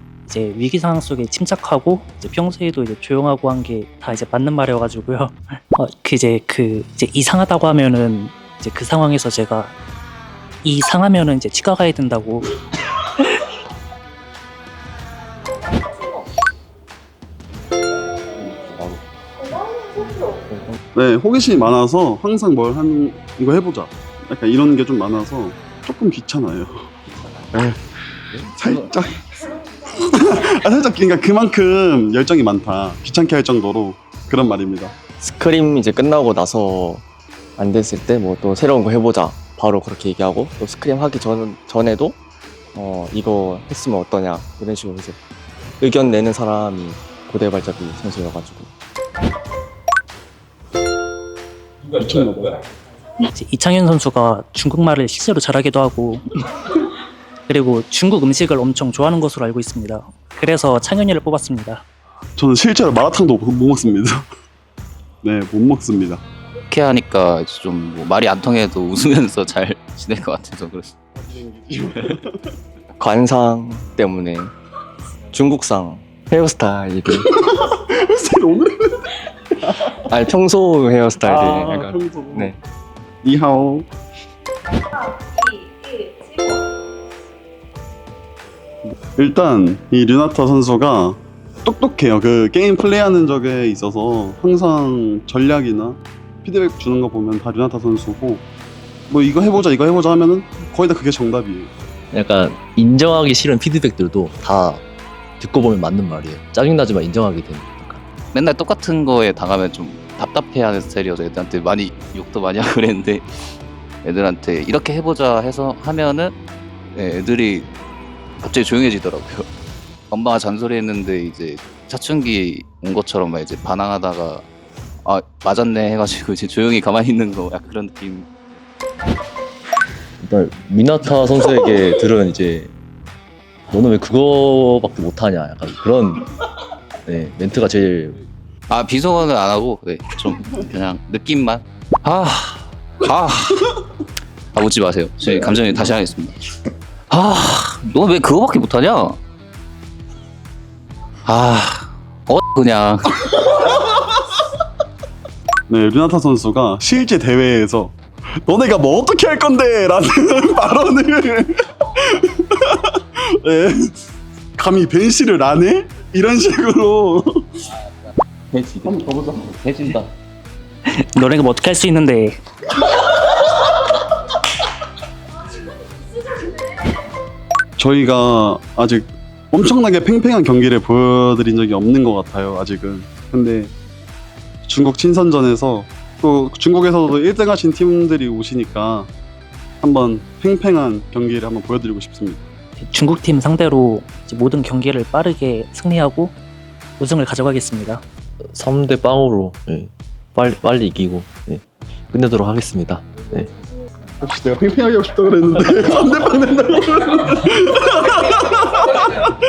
이제 위기 상황 속에 침착하고 이제 평소에도 이제 조용하고 한 게 다 이제 맞는 말이어가지고요. 어, 그 이제 그 이제 이상하다고 하면은 이제 그 상황에서 제가 이상하면은 이제 치과 가야 된다고 네 호기심이 많아서 항상 뭘 하는 이거 해보자. 약간 이런 게 좀 많아서 조금 귀찮아요. 네, 살짝. 아, 살짝 그러니까 그만큼 열정이 많다. 귀찮게 할 정도로 그런 말입니다. 스크림 이제 끝나고 나서 안 됐을 때 뭐 또 새로운 거 해보자. 바로 그렇게 얘기하고 또 스크림 하기 전, 전에도 어 이거 했으면 어떠냐. 이런 식으로 이제 의견 내는 사람이 고대발잡이 선수여가지고 미쳤나 이제 이창현 선수가 중국말을 실제로 잘하기도 하고 그리고 중국 음식을 엄청 좋아하는 것으로 알고 있습니다. 그래서 창현이를 뽑았습니다. 저는 실제로 마라탕도 못 먹습니다 네 못 먹습니다 이렇게 하니까 좀뭐 말이 안 통해도 웃으면서 잘 지낼 것 같아서 그랬어. 관상 때문에 중국상 헤어스타일이 스타일 오늘 아니 평소 헤어스타일이 아, 약간 평소. 네 니하오 일단 이 류나타 선수가 똑똑해요. 그 게임 플레이하는 적에 있어서 항상 전략이나 피드백 주는 거 보면 다 류나타 선수고 뭐 이거 해보자 이거 해보자 하면은 거의 다 그게 정답이에요. 약간 인정하기 싫은 피드백들도 다 듣고 보면 맞는 말이에요. 짜증나지만 인정하게 되는. 맨날 똑같은 거에 당하면 좀 답답해하는 스타일이어서 애들한테 많이 욕도 많이 하고 그랬는데 애들한테 이렇게 해보자 해서 하면은 네, 애들이 갑자기 조용해지더라고요. 엄마가 잔소리했는데 이제 사춘기 온 것처럼 막 이제 반항하다가 아 맞았네 해가지고 이제 조용히 가만히 있는 거 약간 그런 느낌. 일단 미나타 선수에게 들은 이제 너는 왜 그거밖에 못하냐 약간 그런 네, 멘트가 제일 아 비속어는 안 하고 네, 좀 그냥 느낌만. 아, 아, 아 웃지 마세요. 제 감정이 다시 하겠습니다. 아, 너 왜 그거밖에 못하냐? 아, 어 그냥. 네, 류나타 선수가 실제 대회에서 너네가 뭐 어떻게 할 건데? 라는 발언을 네, 감히 벤시를 안 해? 이런 식으로. 해지 한번 더 보자. 해진다. 너네가 뭐 어떻게 할 수 있는데. 저희가 아직 엄청나게 팽팽한 경기를 보여드린 적이 없는 것 같아요 아직은. 근데 중국 친선전에서 또 중국에서도 1등 하신 팀들이 오시니까 한번 팽팽한 경기를 한번 보여드리고 싶습니다 중국 팀 상대로 이제 모든 경기를 빠르게 승리하고 우승을 가져가겠습니다. 3대 빵으로 예, 빨리 빨리 이기고 예, 끝내도록 하겠습니다 네. 혹시 내가 팽팽하게 하고 싶다 그랬는데 반대방 된다고